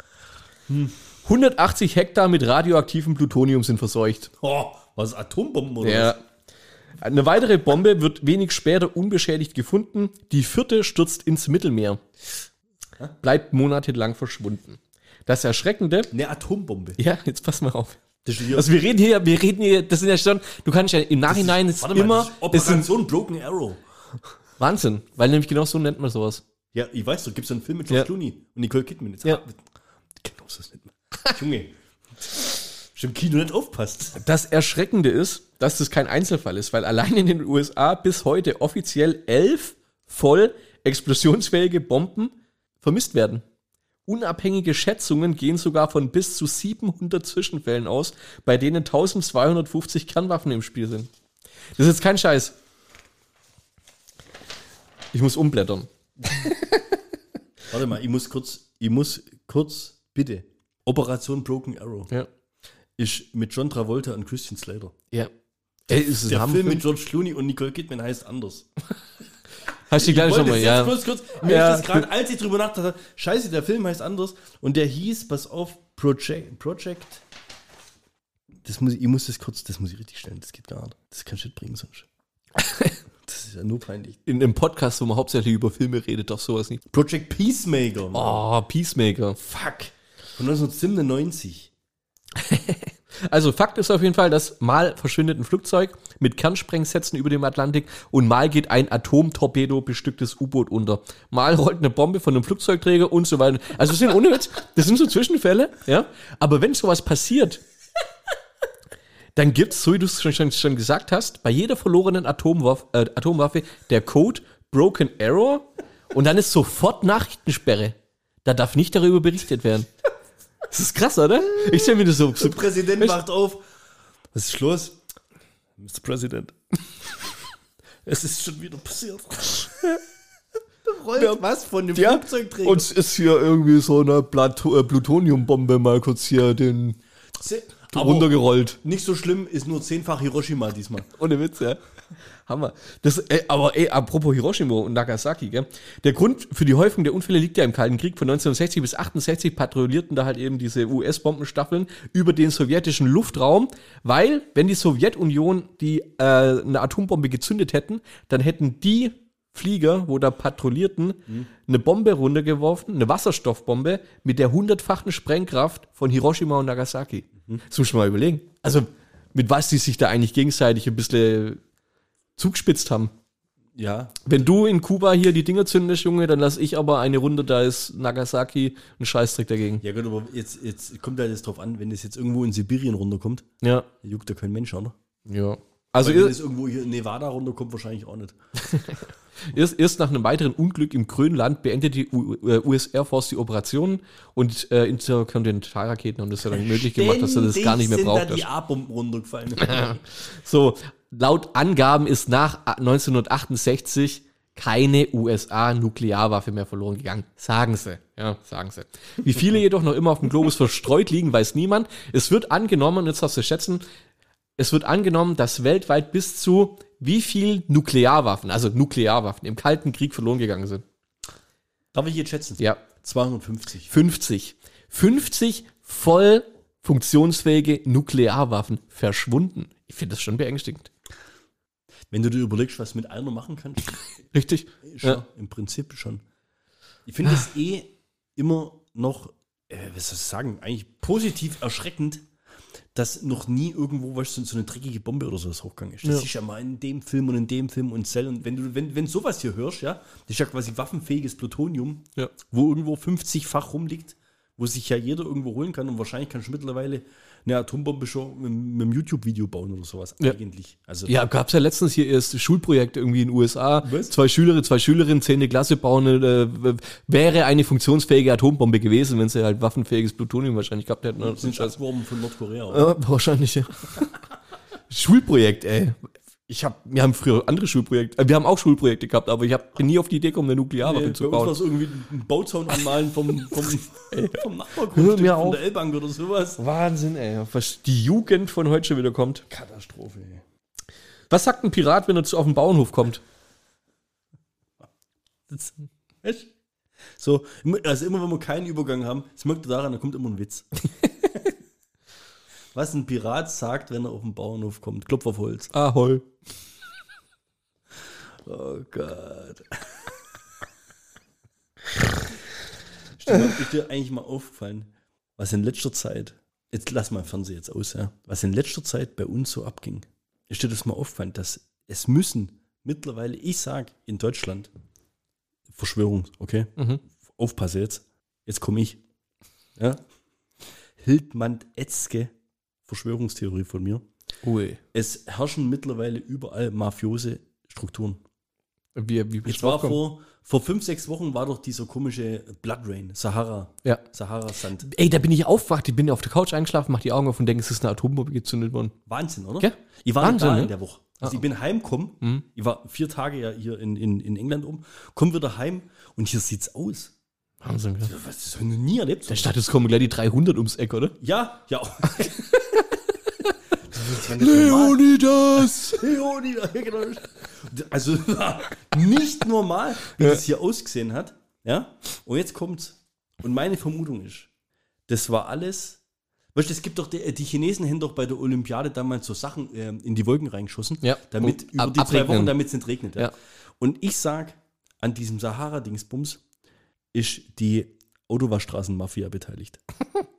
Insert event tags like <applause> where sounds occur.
Hm. 180 Hektar mit radioaktivem Plutonium sind verseucht. Oh, was Atombomben oder Ja. Eine weitere Bombe wird wenig später unbeschädigt gefunden. Die vierte stürzt ins Mittelmeer. Bleibt monatelang verschwunden. Das Erschreckende. was? Eine Ne, Atombombe. Ja, jetzt pass mal auf. Das ist hier, Also wir reden hier, wir reden hier, das sind ja schon, du kannst ja im Nachhinein ist, warte mal, immer, das ist es sind Operation Broken Arrow. Wahnsinn, weil nämlich genau so nennt man sowas. Ja, ich weiß, da gibt es einen Film mit George Ja. Clooney und Nicole Kidman. Jetzt Ja. Genau so ist nicht mehr. Junge. Ist im Kino nicht aufpasst. Das Erschreckende ist, dass das kein Einzelfall ist, weil allein in den USA bis heute offiziell elf voll explosionsfähige Bomben vermisst werden. Unabhängige Schätzungen gehen sogar von bis zu 700 Zwischenfällen aus, bei denen 1250 Kernwaffen im Spiel sind. Das ist jetzt kein Scheiß. Ich muss umblättern. Warte mal, ich muss kurz, ich muss kurz, bitte. Operation Broken Arrow Ja. ist mit John Travolta und Christian Slater. Ja. Ey, ist es Der ein Film Film? mit George Clooney und Nicole Kidman heißt anders. Hast du die gleich Ich wollte nochmal? es Ja. jetzt bloß kurz, mir Ja. ist das gerade, als ich drüber nachdachte, scheiße, der Film heißt anders und der hieß, pass auf, Project, Project, das muss ich, ich muss das kurz, das muss ich richtig stellen, das geht gar nicht, das kann Shit bringen <laughs> sonst. das ist ja nur peinlich. In einem Podcast, wo man hauptsächlich über Filme redet, darf sowas nicht. Project Peacemaker, Mann. Oh, Peacemaker. fuck, von 1997. Also Fakt ist auf jeden Fall, dass mal verschwindet ein Flugzeug mit Kernsprengsätzen über dem Atlantik und mal geht ein Atomtorpedo bestücktes U-Boot unter. Mal rollt eine Bombe von einem Flugzeugträger und so weiter. Also das sind ohne Witz, das sind so Zwischenfälle, ja. Aber wenn sowas passiert, dann gibt's, so wie du es schon, schon, schon gesagt hast, bei jeder verlorenen Atomwaffe, äh, Atomwaffe der Code Broken Arrow und dann ist sofort Nachrichtensperre. Da darf nicht darüber berichtet werden. Das ist krass, oder? Ich stelle mir das so, so Der Präsident Echt? macht auf, was ist los? Mr. President. <laughs> es ist schon wieder passiert. Da Rollt was von dem <laughs> Ja, Flugzeugträger? uns ist hier irgendwie so eine Plato äh, Plutoniumbombe mal kurz hier den Aber runtergerollt. nicht so schlimm ist nur zehnfach Hiroshima diesmal. Ohne Witz, ja. Hammer. Das, ey, aber ey, apropos Hiroshima und Nagasaki, gell? Der Grund für die Häufung der Unfälle liegt ja im Kalten Krieg. Von 1960 bis 68 patrouillierten da halt eben diese US-Bombenstaffeln über den sowjetischen Luftraum, weil, wenn die Sowjetunion die äh, eine Atombombe gezündet hätten, dann hätten die Flieger, wo da patrouillierten, eine Bombe runtergeworfen, eine Wasserstoffbombe mit der hundertfachen Sprengkraft von Hiroshima und Nagasaki. Das muss man mal überlegen. Also, mit was die sich da eigentlich gegenseitig ein bisschen zugespitzt haben. Ja, Wenn du in Kuba hier die Dinger zündest, Junge, dann lass ich aber eine Runde, da ist Nagasaki ein Scheißtrick dagegen. ja gut, aber jetzt, jetzt kommt halt jetzt drauf an, wenn es jetzt irgendwo in Sibirien runterkommt, Ja. juckt da kein Mensch, oder? Ja. Also Weil wenn es erst, irgendwo hier in Nevada runterkommt, wahrscheinlich auch nicht. erst, erst nach einem weiteren Unglück im Grönland beendet die U äh, US Air Force die Operationen und äh, Interkontinentalraketen haben das ja dann möglich gemacht, dass er das gar nicht mehr Ständig braucht. sind also. da die A-Bomben <laughs> runtergefallen. So, laut Angaben ist nach 1968 keine USA-Nuklearwaffe mehr verloren gegangen. Sagen sie. Ja, sagen sie. Wie viele jedoch noch immer auf dem Globus verstreut liegen, weiß niemand. Es wird angenommen, und jetzt darfst du schätzen, es wird angenommen, dass weltweit bis zu wie viel Nuklearwaffen, also Nuklearwaffen, im Kalten Krieg verloren gegangen sind. Darf ich jetzt schätzen? Ja, 250. 50. 50 voll funktionsfähige Nuklearwaffen verschwunden. Ich finde das schon beängstigend. Wenn du dir überlegst, was mit einer machen kannst, Richtig? schon, im Prinzip schon. Ich finde es eh immer noch, äh, was soll ich sagen, eigentlich positiv erschreckend, dass noch nie irgendwo was so, so eine dreckige Bombe oder sowas hochgegangen ist. Das ist ja mal in dem Film und in dem Film und Cell. Und wenn du, wenn, wenn sowas hier hörst, ja, das ist ja quasi waffenfähiges Plutonium, Ja. wo irgendwo 50-fach rumliegt, wo sich ja jeder irgendwo holen kann und wahrscheinlich kannst du mittlerweile eine Atombombe schon mit, mit einem YouTube-Video bauen oder sowas Ja. eigentlich. Also Ja, gab's ja letztens hier erst Schulprojekt irgendwie in den USA. Was? Zwei Schülerinnen, zwei Schülerinnen, zehnte Klasse bauen, eine, äh, w- wäre eine funktionsfähige Atombombe gewesen, wenn sie halt waffenfähiges Plutonium wahrscheinlich gehabt hätten. oder? das sind Schatzwurm von Nordkorea. oder? Ja, wahrscheinlich, ja. <laughs> Schulprojekt, ey. Ich hab, wir haben früher andere Schulprojekte, äh, wir haben auch Schulprojekte gehabt, aber ich hab nie auf die Idee gekommen, eine Nuklearwaffe Nee, Äh, bei zu uns war bauen. es irgendwie ein Bauzaun anmalen vom, <laughs> vom, vom Hör Nachbargrundstück mir von auf. der Elbank oder sowas. Wahnsinn, ey, was die Jugend von heute schon wieder kommt. Katastrophe. ey. Was sagt ein Pirat, wenn er zu auf den Bauernhof kommt? Das, weißt du? so, immer- also immer wenn wir keinen Übergang haben, es merkt ihr daran, da kommt immer ein <laughs> Witz. Was ein Pirat sagt, wenn er auf den Bauernhof kommt. Klopf auf Holz. Ahoi. Oh Gott. <laughs> Stimmt, ist dir eigentlich mal aufgefallen, was in letzter Zeit, jetzt lass mal Fernseher jetzt aus, ja, was in letzter Zeit bei uns so abging. Ist dir das mal aufgefallen, dass es müssen mittlerweile, ich sag, in Deutschland, Verschwörung, okay, Mhm. aufpasse jetzt, jetzt komme ich, ja, Hildmann-Etzke, Verschwörungstheorie von mir, Ui. es herrschen mittlerweile überall mafiose Strukturen. Wie, wie bist Jetzt du war draufgekommen? vor, vor fünf, sechs Wochen war doch dieser komische Blood Rain, Sahara, Ja. Sahara-Sand. Ey, da bin ich aufgewacht, ich bin auf der Couch eingeschlafen, mach die Augen auf und denke, es ist eine Atombombe gezündet worden. Wahnsinn, oder? Gell? Ich war nicht Wahnsinn, da ne? Mhm. in der Woche. Also ich bin heimgekommen, ich war vier Tage ja hier in, in, in England oben, komm wieder heim und hier sieht's aus. Wahnsinn, ja. Was das habe ich noch nie erlebt. Der Stadt, es kommen gleich die 300 ums Eck, oder? ja, ja. <laughs> Das war nicht normal. Leonidas! Leonie, ja, genau. Also <laughs> nicht normal, wie das hier ausgesehen hat. Ja? Und jetzt kommt's. Und meine Vermutung ist, das war alles. Weißt du, es gibt doch, die, die Chinesen haben doch bei der Olympiade damals so Sachen ähm, in die Wolken reingeschossen, Ja, damit um über ab- die zwei abregnen. Wochen, damit es nicht regnet. Ja. Ja. Und ich sag, an diesem Sahara-Dingsbums ist die Odowa-Straßen-Mafia beteiligt.